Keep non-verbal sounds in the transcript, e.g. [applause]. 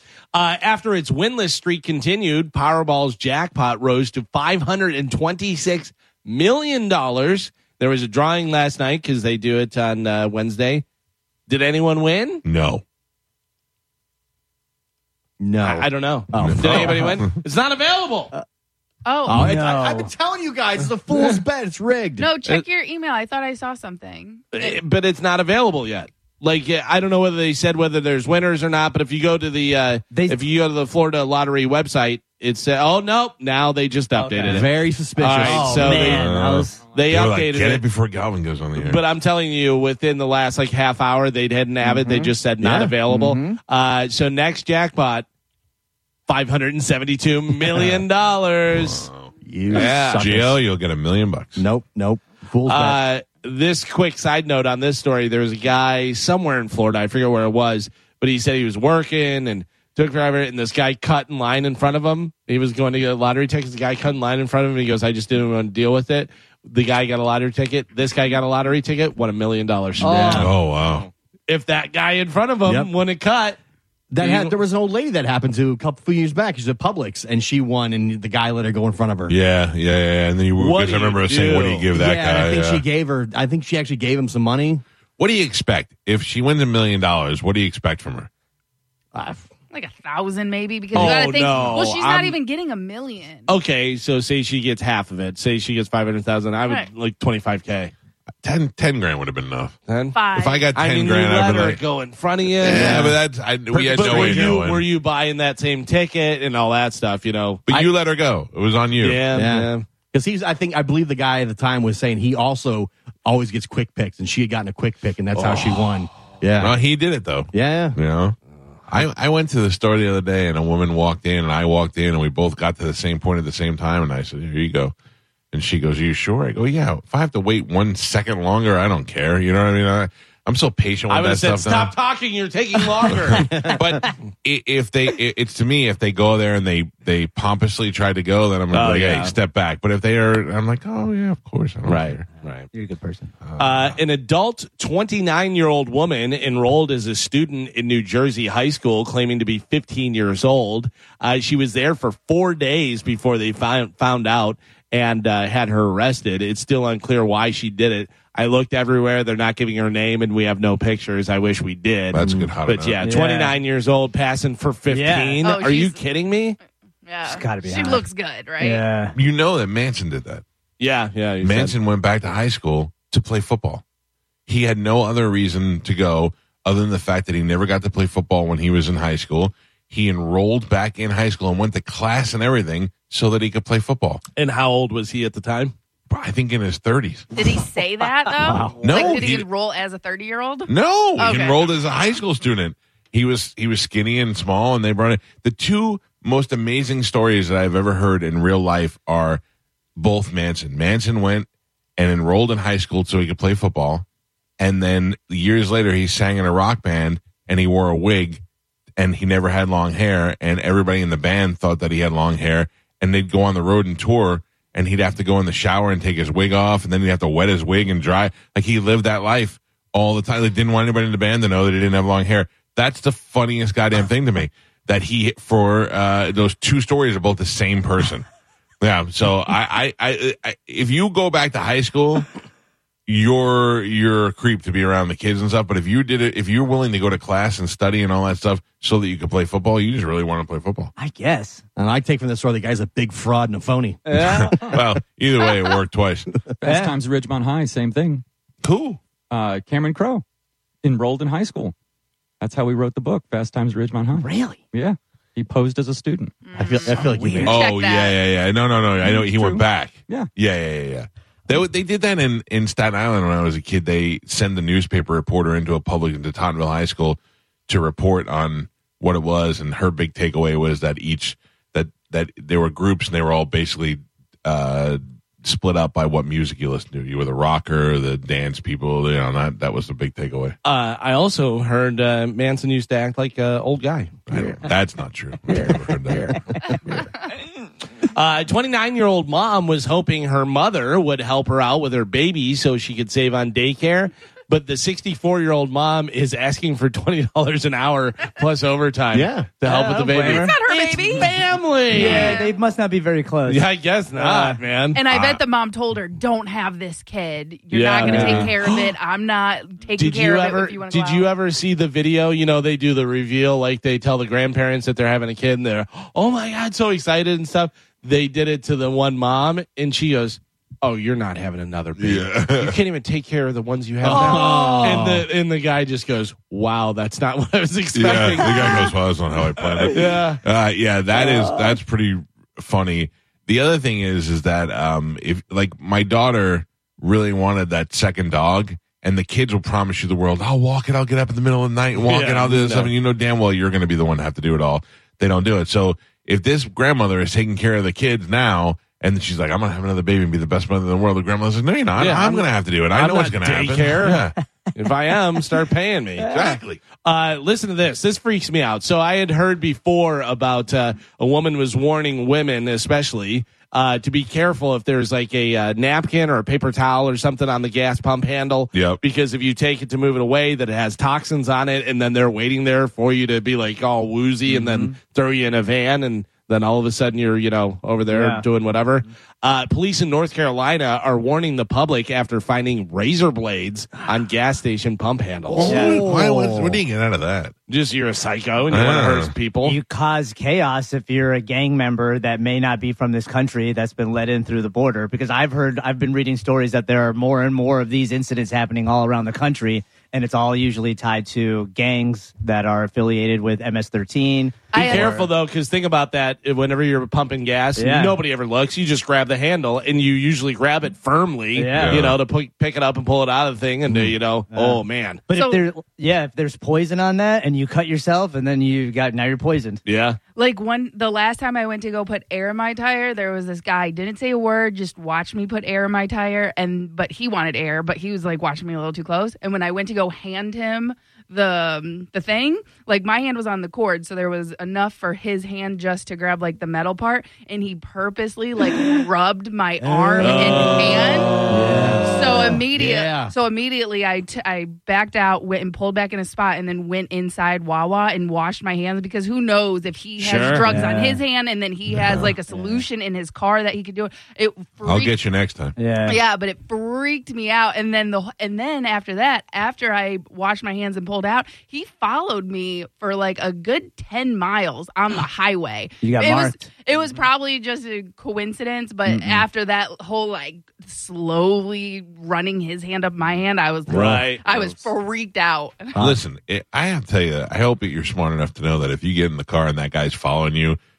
Uh, after its winless streak continued, Powerball's jackpot rose to five hundred and twenty-six million dollars. There was a drawing last night because they do it on uh, Wednesday. Did anyone win? No. No. I, I don't know. Oh. Did [laughs] anybody win? It's not available. Oh, it's- No. I, have been telling you guys, it's a [laughs] fool's bet. It's rigged. no, check your email. I thought I saw something. Eh, but it's not available yet. Like eh, I don't know whether they said whether there's winners or not, but if you go to the uh, They- if you go to the Florida Lottery website, it said, "Oh no, now they just updated it." Very suspicious. All right, Oh so they- [laughs] man, I was. They, They were updated like, get it. it before Galvin goes on the air. But I'm telling you, within the last like Mm-hmm. half hour, they didn't have it. They just said not Yeah. available. Uh, so next jackpot, five hundred and seventy-two million Oh, dollars. You Yeah, suckers. Gio, you'll get a million bucks. Nope, nope. Fool's bet. Uh, this quick side note on this story: there was a guy somewhere in Florida, I forget where it was, but he said he was working and took forever. And this guy cut in line in front of him. He was going to get a lottery ticket. The guy cut in line in front of him. And he goes, "I just didn't want to deal with it." The guy got a lottery ticket. This guy got a lottery ticket. Won a million dollars. Oh wow. If that guy in front of him Yep. wouldn't cut, That you- had, there was an old lady that happened to a couple few years back. She's at Publix, and she won, and the guy let her go in front of her. Yeah, yeah, yeah. And then you What because I do you remember us saying, "What do you do?" give that Yeah, and guy?" I think Yeah. she gave her. I think she actually gave him some money. what do you expect if she wins a million dollars? What do you expect from her? Ah, like a thousand maybe because Oh, you gotta think no, well she's not I'm- Oh, even getting a million okay. So say she gets half of it. Say she gets five hundred thousand. I would Right. like twenty-five k. Ten, ten grand would have been enough. Then five If I got ten I mean, grand, you I'd let be her like, go in front of you. yeah, but that's I, we had but no were way you knowing. were you buying that same ticket and all that stuff? You know, but you let her go. It was on you. yeah, yeah. yeah, because he's. I think I believe the guy at the time was saying he also always gets quick picks, and she had gotten a quick pick, and that's how Oh. she won. Yeah, Well, he did it though. yeah. You know, I I went to the store the other day and a woman walked in and I walked in and we both got to the same point at the same time and I said, "Here you go," and she goes, "Are you sure?" I go, "Yeah." If I have to wait one second longer, I don't care. You know what I mean? I, I'm so patient with I would that have said, stuff. Oh, now." "Stop talking! [laughs] You're taking longer." but i- if they, i- it's to me, if they go there and they they pompously try to go, then I'm gonna Oh, be like, yeah. "Hey, step back." But if they are, I'm like, "Oh yeah, of course." I don't care." right. You're a good person. Uh, an adult 29 year old woman enrolled as a student in New Jersey high school, claiming to be 15 years old. Uh, she was there for four days before they found found out and uh, had her arrested. It's still unclear why she did it. I looked everywhere. They're not giving her name, and we have no pictures. I wish we did. That's good. How to But know. yeah, 29 years old, passing for 15. Yeah. Oh, Are you she's- kidding me? yeah She's gotta be she hot. looks good uh, right Yeah. you know that Manson did that. Yeah, yeah. you said- Manson went back to high school to play football. He had no other reason to go other than the fact that he never got to play football when he was in high school. He enrolled back in high school and went to class and everything so that he could play football. And how old was he at the time? I think in his 30s. did he say that though No, like did he, he- enroll as a 30 year old No, he Okay. enrolled as a high school student. He was he was skinny and small, and they brought it. The two most amazing stories that I've ever heard in real life are both Manson. Manson went and enrolled in high school so he could play football, and then years later he sang in a rock band and he wore a wig, and he never had long hair, and everybody in the band thought that he had long hair, and they'd go on the road and tour. And he'd have to go in the shower and take his wig off, and then he'd have to wet his wig and dry. Like he lived that life all the time. They didn't want anybody in the band to know that he didn't have long hair. That's the funniest goddamn thing to me. That he for uh, those two stories are both the same person. Yeah. So I, I, I, I, if you go back to high school, you're you're a creep to be around the kids and stuff. But if you did it, if you're willing to go to class and study and all that stuff so that you could play football, you just really want to play football. I guess. And I take from this story the guy's a big fraud and a phony. well, either way, it worked twice. Fast Times at Ridgemont High, same thing. Cool. Uh, Cameron Crowe enrolled in high school. That's how we wrote the book, Fast Times at Ridgemont High. Really? Yeah. He posed as a student. I feel, I feel like [laughs] you made it. Oh Check yeah, that. yeah, yeah. No, no, no. I know he went back. Yeah. yeah, yeah, yeah. yeah. They would- they did that in in Staten Island when I was a kid. They send the newspaper reporter into a public into Tottenville High School to report on what it was, and her big takeaway was that each that that there were groups and they were all basically uh, split up by what music you listened to. You were the rocker, the dance people. You know that that was the big takeaway. Uh, I also heard uh, Manson used to act like an old guy. I don't- That's not true. I've never heard that. Uh, 29 year old mom was hoping her mother would help her out with her baby so she could save on daycare. But the 64 year old mom is asking for $20 an hour plus overtime Yeah. to help with the Yeah, I baby. don't blame her. It's not her It's baby. family. Yeah, they must not be very close. Yeah, I guess not, man. and I bet the mom told her, "Don't have this kid. You're Yeah. not going to Yeah. take care of it. I'm not taking [gasps] did care you of it. ever If you want to did you ever see the video you know they do the reveal like they tell the grandparents that they're having a kid and they're oh my god so excited and stuff they did it to the one mom and she goes oh you're not having another baby [laughs] Yeah. Oh. you can't even take care of the ones you have now and the and the guy just goes wow that's not [laughs] what i was yeah, the expecting guy goes, "Well, that's not how I planned it." yeah Uh, yeah, that is that's pretty funny. The other thing is is that um, if like my daughter really wanted that second dog, and the kids will promise you the world. I'll walk it. I'll get up in the middle of the night and walk Yeah, it. I'll do this no. stuff, and you know damn well you're going to be the one to have to do it all. They don't do it. So if this grandmother is taking care of the kids now, and she's like, I'm gonna have another baby and be the best mother in the world, the grandmother says, No, you're not. Yeah, I'm, I'm- gonna have to do it. I I'm know what's not gonna happen. daycare. [laughs] Yeah, if I am, start paying me. exactly. Uh, listen to this. This freaks me out. So I had heard before about uh, a woman was warning women, especially, uh, to be careful if there's like a uh, napkin or a paper towel or something on the gas pump handle. Yep. Because if you take it to move it away, that it has toxins on it, and then they're waiting there for you to be like all woozy, and Mm-hmm. then throw you in a van and. Then all of a sudden you're, you know, over there Yeah. doing whatever. Uh, police in North Carolina are warning the public after finding razor blades on gas station pump handles Oh. Why, what, what do you get out of that? just you're a psycho and you want Yeah. to hurt people. You cause chaos if you're a gang member that may not be from this country that's been let in through the border. Because I've heard, I've been reading stories that there are more and more of these incidents happening all around the country, and it's all usually tied to gangs that are affiliated with MS-13. be I- careful though, because think about that. uh, Whenever you're pumping gas, Yeah. nobody ever looks. You just grab the handle, and you usually grab it firmly. Yeah. you know to pu- pick it up and pull it out of the thing, and uh, you know, oh man, But So- if there, yeah, if there's poison on that and you cut yourself, and then you got now you're poisoned. yeah, Like one, the last time I went to go put air in my tire, there was this guy didn't say a word, just watched me put air in my tire, and but he wanted air, but he was like watching me a little too close. And when I went to go hand him the um, the thing, like my hand was on the cord, so there was enough for his hand just to grab like the metal part, and he purposely like rubbed my arm and hand. So immediate, Yeah. so immediately I t- I backed out, went and pulled back in a spot, and then went inside Wawa and washed my hands because who knows if he Sure. has drugs on Yeah. his hand and then he has like a solution in his car that he could do it. It freaked, I'll get you next time. Yeah. yeah, but it freaked me out. And then the and then after that, after I washed my hands and pulled out, he followed me for like a good ten miles on the highway. You got it marked. was it was probably just a coincidence, but after that whole like slowly running his hand up my hand, I was Right. I was freaked out. Listen, it, I have to tell you, I hope that you're smart enough to know that if you get in the car and that guy's following you,